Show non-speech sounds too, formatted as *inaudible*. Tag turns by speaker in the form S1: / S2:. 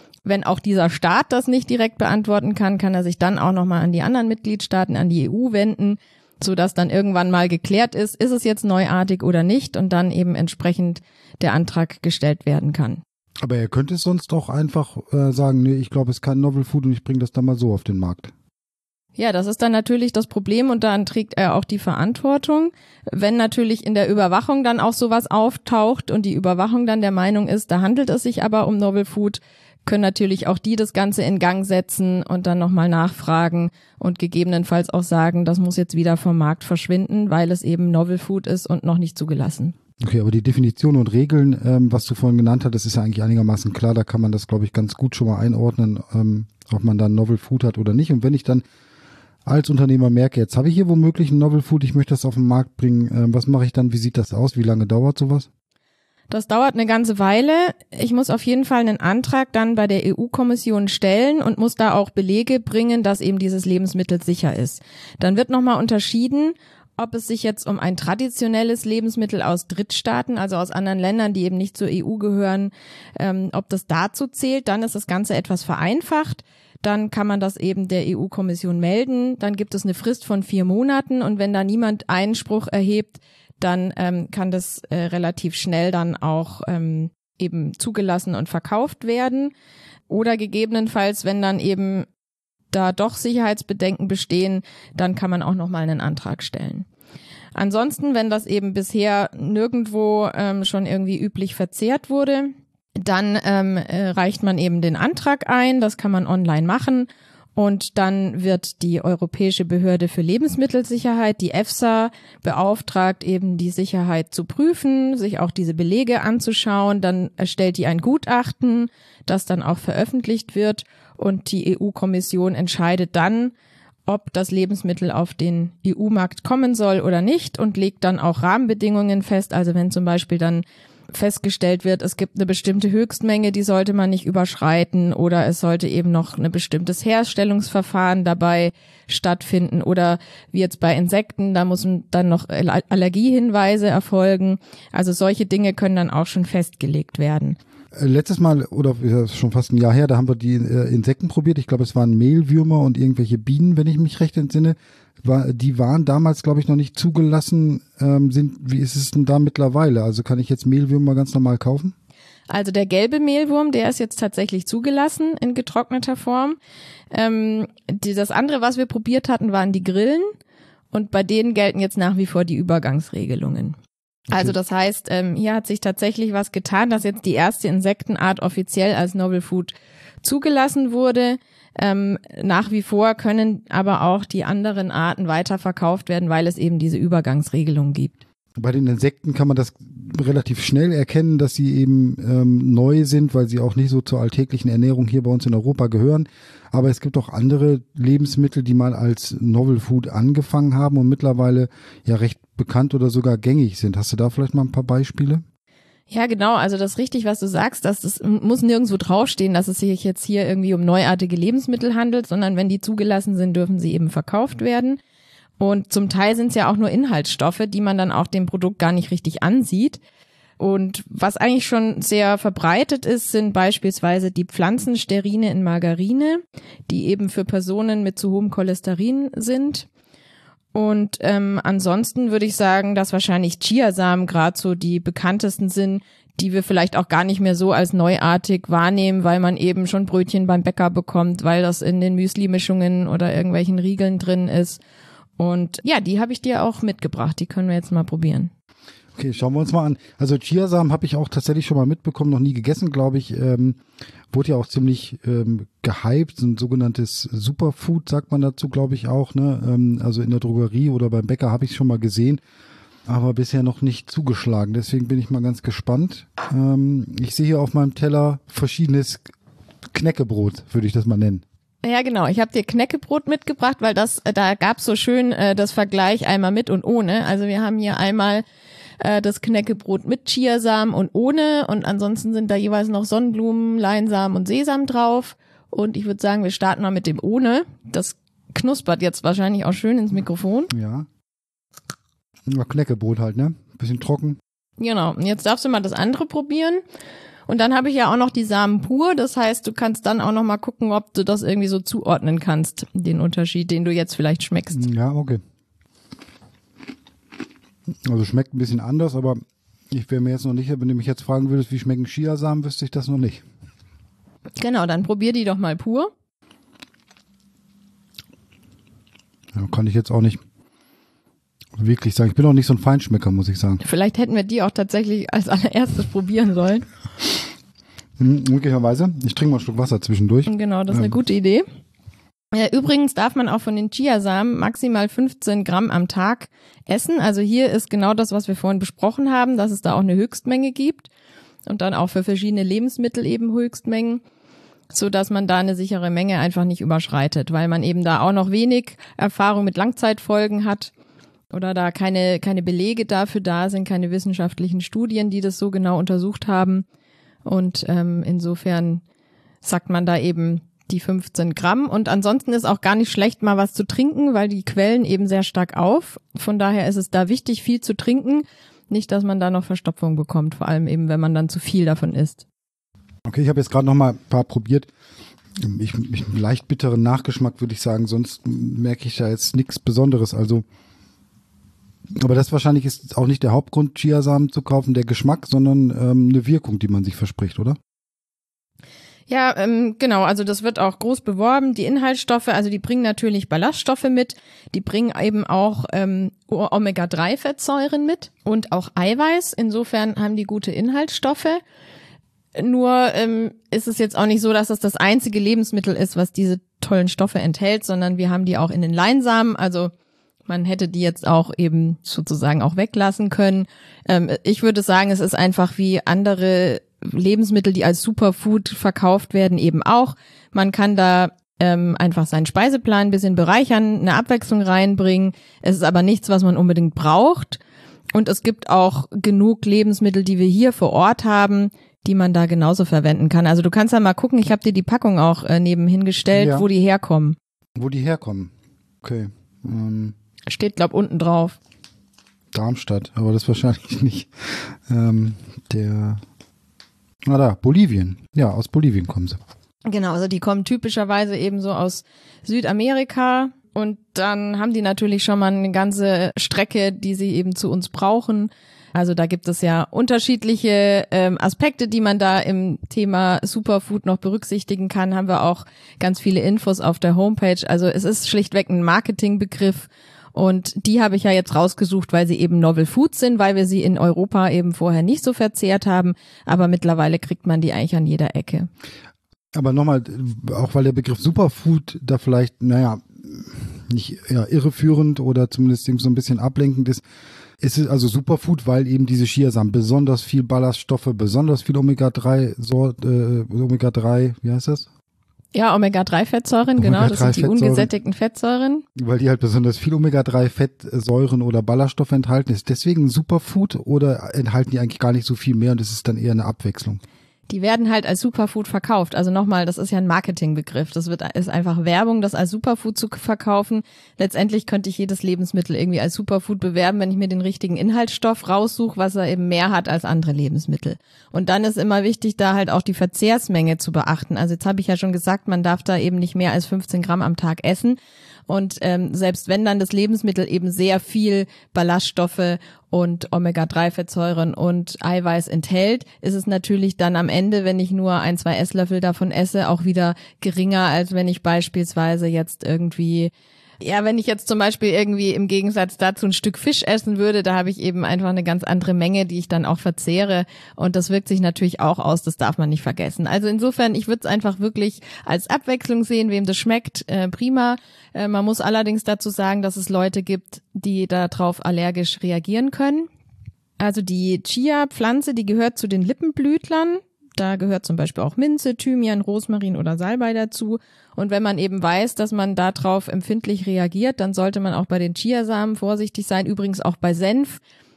S1: Wenn auch dieser Staat das nicht direkt beantworten kann, kann er sich dann auch nochmal an die anderen Mitgliedstaaten, an die EU wenden so dass dann irgendwann mal geklärt ist, ist es jetzt neuartig oder nicht und dann eben entsprechend der Antrag gestellt werden kann.
S2: Aber er könnte es sonst auch einfach äh, sagen, nee, ich glaube, es ist kein Novel Food und ich bringe das dann mal so auf den Markt.
S1: Ja, das ist dann natürlich das Problem und dann trägt er auch die Verantwortung. Wenn natürlich in der Überwachung dann auch sowas auftaucht und die Überwachung dann der Meinung ist, da handelt es sich aber um Novel Food, können natürlich auch die das Ganze in Gang setzen und dann nochmal nachfragen und gegebenenfalls auch sagen, das muss jetzt wieder vom Markt verschwinden, weil es eben Novel Food ist und noch nicht zugelassen.
S2: Okay, aber die Definition und Regeln, ähm, was du vorhin genannt hast, das ist ja eigentlich einigermaßen klar. Da kann man das, glaube ich, ganz gut schon mal einordnen, ähm, ob man da Novel Food hat oder nicht. Und wenn ich dann als Unternehmer merke, jetzt habe ich hier womöglich ein Novel Food, ich möchte das auf den Markt bringen, ähm, was mache ich dann? Wie sieht das aus? Wie lange dauert sowas?
S1: Das dauert eine ganze Weile. Ich muss auf jeden Fall einen Antrag dann bei der EU-Kommission stellen und muss da auch Belege bringen, dass eben dieses Lebensmittel sicher ist. Dann wird nochmal unterschieden, ob es sich jetzt um ein traditionelles Lebensmittel aus Drittstaaten, also aus anderen Ländern, die eben nicht zur EU gehören, ähm, ob das dazu zählt. Dann ist das Ganze etwas vereinfacht. Dann kann man das eben der EU-Kommission melden. Dann gibt es eine Frist von vier Monaten und wenn da niemand Einspruch erhebt, dann ähm, kann das äh, relativ schnell dann auch ähm, eben zugelassen und verkauft werden. Oder gegebenenfalls, wenn dann eben da doch Sicherheitsbedenken bestehen, dann kann man auch nochmal einen Antrag stellen. Ansonsten, wenn das eben bisher nirgendwo ähm, schon irgendwie üblich verzehrt wurde, dann ähm, äh, reicht man eben den Antrag ein. Das kann man online machen und dann wird die Europäische Behörde für Lebensmittelsicherheit, die EFSA, beauftragt, eben die Sicherheit zu prüfen, sich auch diese Belege anzuschauen. Dann erstellt die ein Gutachten, das dann auch veröffentlicht wird. Und die EU-Kommission entscheidet dann, ob das Lebensmittel auf den EU-Markt kommen soll oder nicht und legt dann auch Rahmenbedingungen fest. Also wenn zum Beispiel dann festgestellt wird, es gibt eine bestimmte Höchstmenge, die sollte man nicht überschreiten oder es sollte eben noch ein bestimmtes Herstellungsverfahren dabei stattfinden oder wie jetzt bei Insekten, da müssen dann noch Allergiehinweise erfolgen. Also solche Dinge können dann auch schon festgelegt werden.
S2: Äh, letztes Mal, oder schon fast ein Jahr her, da haben wir die äh, Insekten probiert. Ich glaube, es waren Mehlwürmer und irgendwelche Bienen, wenn ich mich recht entsinne die waren damals, glaube ich, noch nicht zugelassen. Ähm, wie ist es denn da mittlerweile? Also kann ich jetzt Mehlwürmer ganz normal kaufen?
S1: Also der gelbe Mehlwurm, der ist jetzt tatsächlich zugelassen in getrockneter Form. Ähm, das andere, was wir probiert hatten, waren die Grillen. Und bei denen gelten jetzt nach wie vor die Übergangsregelungen. Okay. Also das heißt, ähm, hier hat sich tatsächlich was getan, dass jetzt die erste Insektenart offiziell als Novel Food zugelassen wurde. Ähm, nach wie vor können aber auch die anderen Arten weiterverkauft werden, weil es eben diese Übergangsregelung gibt.
S2: Bei den Insekten kann man das relativ schnell erkennen, dass sie eben ähm, neu sind, weil sie auch nicht so zur alltäglichen Ernährung hier bei uns in Europa gehören. Aber es gibt auch andere Lebensmittel, die mal als Novel Food angefangen haben und mittlerweile ja recht bekannt oder sogar gängig sind. Hast du da vielleicht mal ein paar Beispiele?
S1: Ja, genau. Also das ist richtig, was du sagst, dass das muss nirgendwo draufstehen, dass es sich jetzt hier irgendwie um neuartige Lebensmittel handelt, sondern wenn die zugelassen sind, dürfen sie eben verkauft werden. Und zum Teil sind es ja auch nur Inhaltsstoffe, die man dann auch dem Produkt gar nicht richtig ansieht. Und was eigentlich schon sehr verbreitet ist, sind beispielsweise die Pflanzensterine in Margarine, die eben für Personen mit zu hohem Cholesterin sind. Und ähm, ansonsten würde ich sagen, dass wahrscheinlich Chiasamen gerade so die bekanntesten sind, die wir vielleicht auch gar nicht mehr so als neuartig wahrnehmen, weil man eben schon Brötchen beim Bäcker bekommt, weil das in den Müsli-Mischungen oder irgendwelchen Riegeln drin ist. Und ja, die habe ich dir auch mitgebracht. Die können wir jetzt mal probieren.
S2: Okay, schauen wir uns mal an. Also Chiasamen habe ich auch tatsächlich schon mal mitbekommen, noch nie gegessen, glaube ich. Ähm, wurde ja auch ziemlich ähm, gehypt, ein sogenanntes Superfood, sagt man dazu, glaube ich auch. Ne? Ähm, also in der Drogerie oder beim Bäcker habe ich es schon mal gesehen. aber bisher noch nicht zugeschlagen. Deswegen bin ich mal ganz gespannt. Ähm, ich sehe hier auf meinem Teller verschiedenes Knäckebrot, würde ich das mal nennen.
S1: Ja, genau. Ich habe dir Knäckebrot mitgebracht, weil das äh, da gab's so schön äh, das Vergleich einmal mit und ohne. Also wir haben hier einmal äh, das Knäckebrot mit Chiasamen und ohne und ansonsten sind da jeweils noch Sonnenblumen, Leinsamen und Sesam drauf. Und ich würde sagen, wir starten mal mit dem ohne. Das knuspert jetzt wahrscheinlich auch schön ins Mikrofon.
S2: Ja. ja Knäckebrot halt, ne? Bisschen trocken.
S1: Genau. Und jetzt darfst du mal das andere probieren. Und dann habe ich ja auch noch die Samen pur. Das heißt, du kannst dann auch noch mal gucken, ob du das irgendwie so zuordnen kannst, den Unterschied, den du jetzt vielleicht schmeckst.
S2: Ja, okay. Also schmeckt ein bisschen anders, aber ich wäre mir jetzt noch nicht, wenn du mich jetzt fragen würdest, wie schmecken Chiasamen, wüsste ich das noch nicht.
S1: Genau, dann probier die doch mal pur.
S2: Ja, kann ich jetzt auch nicht wirklich sagen. Ich bin auch nicht so ein Feinschmecker, muss ich sagen.
S1: Vielleicht hätten wir die auch tatsächlich als allererstes probieren sollen.
S2: Hm, möglicherweise. Ich trinke mal einen Schluck Wasser zwischendurch.
S1: Genau, das ist eine
S2: Ähm.
S1: gute Idee. Ja, übrigens darf man auch von den Chiasamen maximal 15 Gramm am Tag essen. Also hier ist genau das, was wir vorhin besprochen haben, dass es da auch eine Höchstmenge gibt und dann auch für verschiedene Lebensmittel eben Höchstmengen, so dass man da eine sichere Menge einfach nicht überschreitet, weil man eben da auch noch wenig Erfahrung mit Langzeitfolgen hat oder da keine, keine Belege dafür da sind, keine wissenschaftlichen Studien, die das so genau untersucht haben. Und ähm, insofern sagt man da eben die 15 Gramm. Und ansonsten ist auch gar nicht schlecht, mal was zu trinken, weil die quellen eben sehr stark auf. Von daher ist es da wichtig, viel zu trinken. Nicht, dass man da noch Verstopfung bekommt, vor allem eben, wenn man dann zu viel davon isst.
S2: Okay, ich habe jetzt gerade noch mal ein paar probiert. Ich, ich leicht bitteren Nachgeschmack würde ich sagen, sonst merke ich da jetzt nichts Besonderes. Also, aber das wahrscheinlich ist auch nicht der Hauptgrund, Chiasamen zu kaufen, der Geschmack, sondern ähm, eine Wirkung, die man sich verspricht, oder?
S1: Ja, ähm, genau. Also das wird auch groß beworben. Die Inhaltsstoffe, also die bringen natürlich Ballaststoffe mit. Die bringen eben auch ähm, Omega-3-Fettsäuren mit und auch Eiweiß. Insofern haben die gute Inhaltsstoffe. Nur ähm, ist es jetzt auch nicht so, dass das das einzige Lebensmittel ist, was diese tollen Stoffe enthält, sondern wir haben die auch in den Leinsamen. Also man hätte die jetzt auch eben sozusagen auch weglassen können. Ähm, ich würde sagen, es ist einfach wie andere Lebensmittel, die als Superfood verkauft werden, eben auch. Man kann da ähm, einfach seinen Speiseplan ein bisschen bereichern, eine Abwechslung reinbringen. Es ist aber nichts, was man unbedingt braucht. Und es gibt auch genug Lebensmittel, die wir hier vor Ort haben, die man da genauso verwenden kann. Also du kannst ja mal gucken, ich habe dir die Packung auch äh, nebenhin gestellt,
S2: Ja.
S1: wo die herkommen.
S2: Wo die herkommen. Okay. Ähm,
S1: Steht, glaub, unten drauf.
S2: Darmstadt, aber das wahrscheinlich *laughs* nicht ähm, der. Ah da, Bolivien. Ja, aus Bolivien kommen sie.
S1: Genau, also die kommen typischerweise eben so aus Südamerika und dann haben die natürlich schon mal eine ganze Strecke, die sie eben zu uns brauchen. Also da gibt es ja unterschiedliche ähm, Aspekte, die man da im Thema Superfood noch berücksichtigen kann. Haben wir auch ganz viele Infos auf der Homepage. Also es ist schlichtweg ein Marketingbegriff und die habe ich ja jetzt rausgesucht, weil sie eben Novel Foods sind, weil wir sie in Europa eben vorher nicht so verzehrt haben. Aber mittlerweile kriegt man die eigentlich an jeder Ecke.
S2: Aber nochmal, auch weil der Begriff Superfood da vielleicht, naja, nicht ja, irreführend oder zumindest so ein bisschen ablenkend ist, ist es also Superfood, weil eben diese Chiasamen besonders viel Ballaststoffe, besonders viel Omega-3, Sort, äh, Omega-3, wie heißt das?
S1: Ja, Omega-3-Fettsäuren, genau, das sind die
S2: Omega-3-Fettsäuren.
S1: ungesättigten Fettsäuren.
S2: Weil die halt besonders viel Omega-3-Fettsäuren oder Ballaststoffe enthalten. Ist deswegen ein Superfood oder enthalten die eigentlich gar nicht so viel mehr und es ist dann eher eine Abwechslung?
S1: Die werden halt als Superfood verkauft. Also nochmal, das ist ja ein Marketingbegriff. Das wird, ist einfach Werbung, das als Superfood zu verkaufen. Letztendlich könnte ich jedes Lebensmittel irgendwie als Superfood bewerben, wenn ich mir den richtigen Inhaltsstoff raussuche, was er eben mehr hat als andere Lebensmittel. Und dann ist immer wichtig, da halt auch die Verzehrsmenge zu beachten. Also jetzt habe ich ja schon gesagt, man darf da eben nicht mehr als 15 Gramm am Tag essen. Und ähm, selbst wenn dann das Lebensmittel eben sehr viel Ballaststoffe und Omega-3-Fettsäuren und Eiweiß enthält, ist es natürlich dann am Ende, wenn ich nur ein, zwei Esslöffel davon esse, auch wieder geringer, als wenn ich beispielsweise jetzt irgendwie Ja, wenn ich jetzt zum Beispiel irgendwie im Gegensatz dazu ein Stück Fisch essen würde, da habe ich eben einfach eine ganz andere Menge, die ich dann auch verzehre. Und das wirkt sich natürlich auch aus, das darf man nicht vergessen. Also insofern, ich würde es einfach wirklich als Abwechslung sehen, wem das schmeckt, äh, prima. Äh, man muss allerdings dazu sagen, dass es Leute gibt, die darauf allergisch reagieren können. Also die Chia-Pflanze, die gehört zu den Lippenblütlern. Da gehört zum Beispiel auch Minze, Thymian, Rosmarin oder Salbei dazu. Und wenn man eben weiß, dass man darauf empfindlich reagiert, dann sollte man auch bei den Chiasamen vorsichtig sein. Übrigens auch bei Senf.